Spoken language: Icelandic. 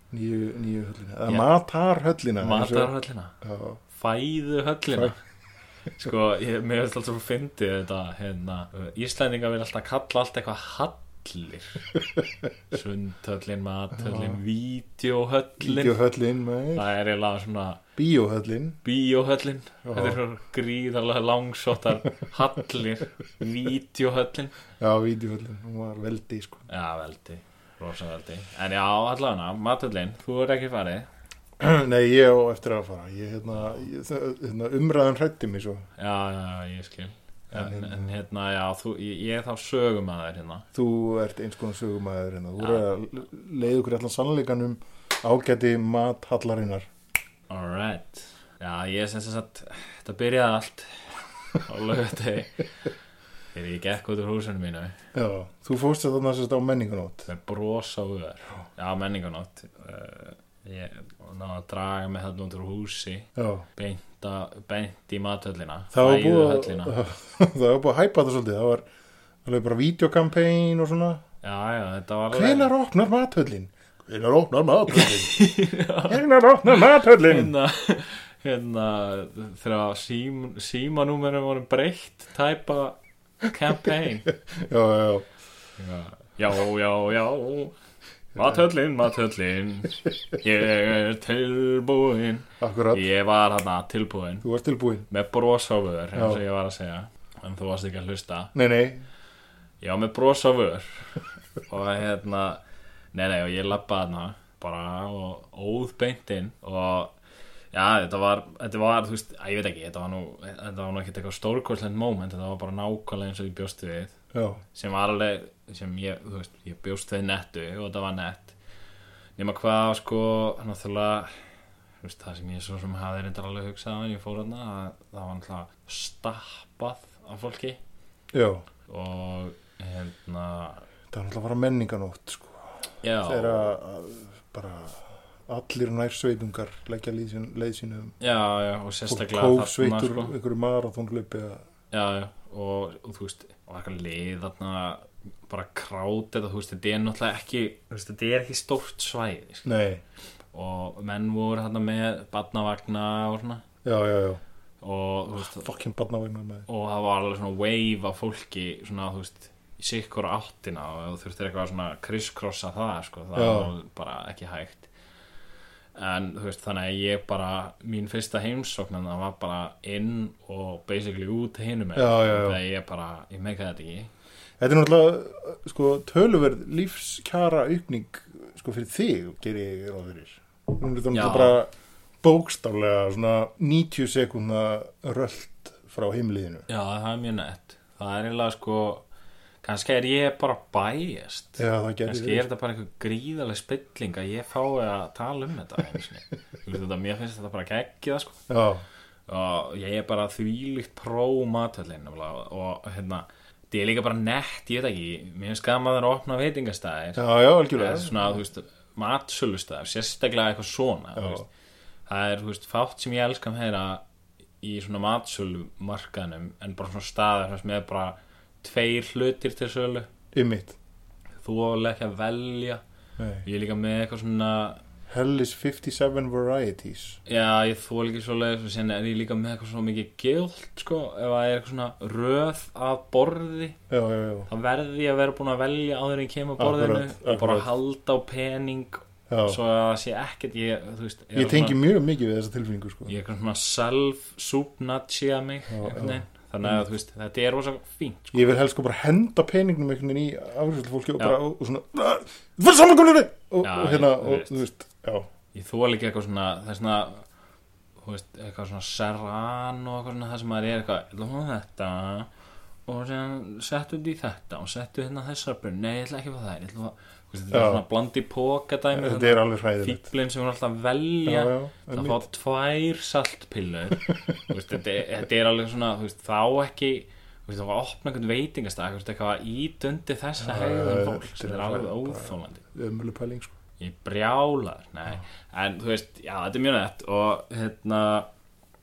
nýju, nýju höllina eða Já. matarhöllina eins og- matarhöllina, Já. fæðu höllina. sko, ég, mér finnst alltaf svo fyndið þetta, hérna, Íslendinga vil alltaf kalla allt eitthvað hallir sundhöllin, mathöllin vídeohöllin Bíóhöllin, maður. það er eiginlega svona Bíóhöllin. bíóhöllin þetta er svona gríðarlega langsóttar hallir, vídeohöllin Já, vídeohöllin. Hún var veldi, sko. já, veldi, rosa veldi en já, allavega, mathöllin, þú er ekki farið Nei, ég á eftir að fara. Ég, hérna, ég, það- hérna, umræðan hrætti mig svo. já, já, já, ég skil En en, hérna- en hérna, já, þú, ég, ég er þá sögum að þér hérna Þú ert eins konar sögumæður hérna. Þú er að leiða okkur allan sannleikan um ágæti mathallarinnar. Alright Já, ég sem sem sagt Þetta byrjaði allt á lögutegi Þegar ég gekk út úr húsinu mínu Já, þú fórst þetta næstast á menningunót. með bros á hugar Já, menninganótt uh, Ég náði að draga mig þarna út úr húsi Já. beint, a, beint í mathöllina Það var búið, fæðuhöllina. að- það var búið að hæpa þetta svolítið. Það var alveg bara videokampæn og svona. Já, já, þetta var Hvenar opnar mathöllin? Hvenar opnar mathöllin? Hvenar opnar mathöllin? hérna, hérna þegar sím, símanúmerum voru breytt tæpa campaign Já, já, já. Já, já, já Mathöllin, mathöllin Ég er tilbúin Akkurat, Ég var hana tilbúin þú varst tilbúin. Með bros á vör, eins og Já. ég var að segja En þú varst ekki að hlusta Nei, nei, Já, með bros á vör Og hérna Nei, nei, og ég labbaði hana Bara og óð beint inn Og Já, þetta var, þetta var, þú veist, að ég veit ekki, þetta var nú, þetta var nú ekkert eitthvað stórkostlend moment, þetta var bara nákvæmlega eins og ég bjóst við já, sem var alveg sem ég, þú veist, ég bjóst við nettu og það var nett nema hvað sko, náttúrulega þú veist, það sem ég svo sem hafði reyndar alveg hugsað en ég fór hana, það, það var náttúrulega stappað af fólki já. og hérna Það er náttúrulega bara menninganótt, sko. já, Þegar að- að bara allir nærsveitungar leggja leið sín- leið sínum. já, já, og Og sérstaklega kófsveitur, sko. einhverju marathónlaupi að... já, já, og, og þú veist og eitthvað lið þarna bara krát þetta, þú veist, þetta er náttúrulega ekki þú veist, þetta er ekki stórt svæði sko. Nei, og menn voru hérna með barnavagna og svona já, já, já. og, þú veist, Fucking barnavagnar með og það var alveg svona wave af fólki svona þú veist í sikkur áttina og ef þú þurftir eitthvað svona kriskrossa það sko, það Já. var bara ekki hægt en þú veist þannig að ég bara mín fyrsta heimsókn en það var bara inn og basically út hinum megin. Já, já, já. þegar ég bara, ég meika þetta ekki Þetta er náttúrulega, sko, töluverð lífskjara aukning, sko, fyrir þig, gerir ég ráð fyrir. Nú er þetta Já. náttúrulega bara bókstaflega, svona 90 sekunda rölt frá heimliðinu. já það er mjög nett það er eiginlega sko kannski er ég bara bæjast Já, það gerir kannski er þetta bara einhver gríðarleg spilling að ég fái að tala um þetta einu sinni. Þú veist, þetta, mér finnst þetta bara geggjað sko. Já, og ég er bara þvílíkt pró matöllin og hérna, þetta er líka bara nett ég veit ekki, mér finnst gaman að það er að opna veitingastæðir já, já, Eða algjörlega. svona, þú veist, matsölustæðir sérstaklega eitthvað svona þú Já. veist. það er, þú veist, fátt sem ég elska meira í svona matsölumarkaðnum en bara svona staðar þar sem er bara tveir hlutir til sölu Ymmit. þú er ekki að velja Nei. ég er líka með eitthvað svona Hell is 57 varieties. já, ég þól ekki svo leiðis og sen er ég líka með eitthvað svo mikið gild sko, ef það er eitthvað svona röð af borði, Já, já, já. þá verði ég að vera búin að velja áður en ég kemur borðinu Akkurat, og bara akkurat. halda á pening já. svo að það sé ekkert ég, þú veist, er ég tengi svona, mjög mikið við þessa tilfinningu, sko. ég er eitthvað svona self-subnatja mig Já, einhvern já. veginn. þannig að þú veist, þetta er rosa fínt sko. Ég vil helst sko bara henda peningnum einhvern veginn í afriðsvöld fólki og Já. bara, og, og svona, "Ah, þú fyrir samankominu! Og, Já, og hérna, ég- þú og veist. þú veist, já. ég þól ekki eitthvað svona það er svona þú veist, eitthvað svona serran og eitthvað svona það sem maður er eitthvað, ég ætla að fá þetta og sem settu þetta í þetta og settu hérna þessar brunn, nei ég ætla ekki að fá það ég ætla að, fá- þú veist, þetta er Já. svona blandi póka dæmi Þetta er alveg hræðilegt. fíblin sem er alltaf að velja Já, já, það einmitt. fá tvær saltpillur Þú veist, þetta, er- þetta er alveg svona þú veist, þá ekki þú veist, þá að opna einhvern veitingastag þú veist, eitthvað ídundi þessa já, hegðun fólks þetta er þetta er alveg bara- alveg óþólandi ömuleg pæling sko. Ég brjálar, nei En þú veist, já, þetta er mjög nætt Og hérna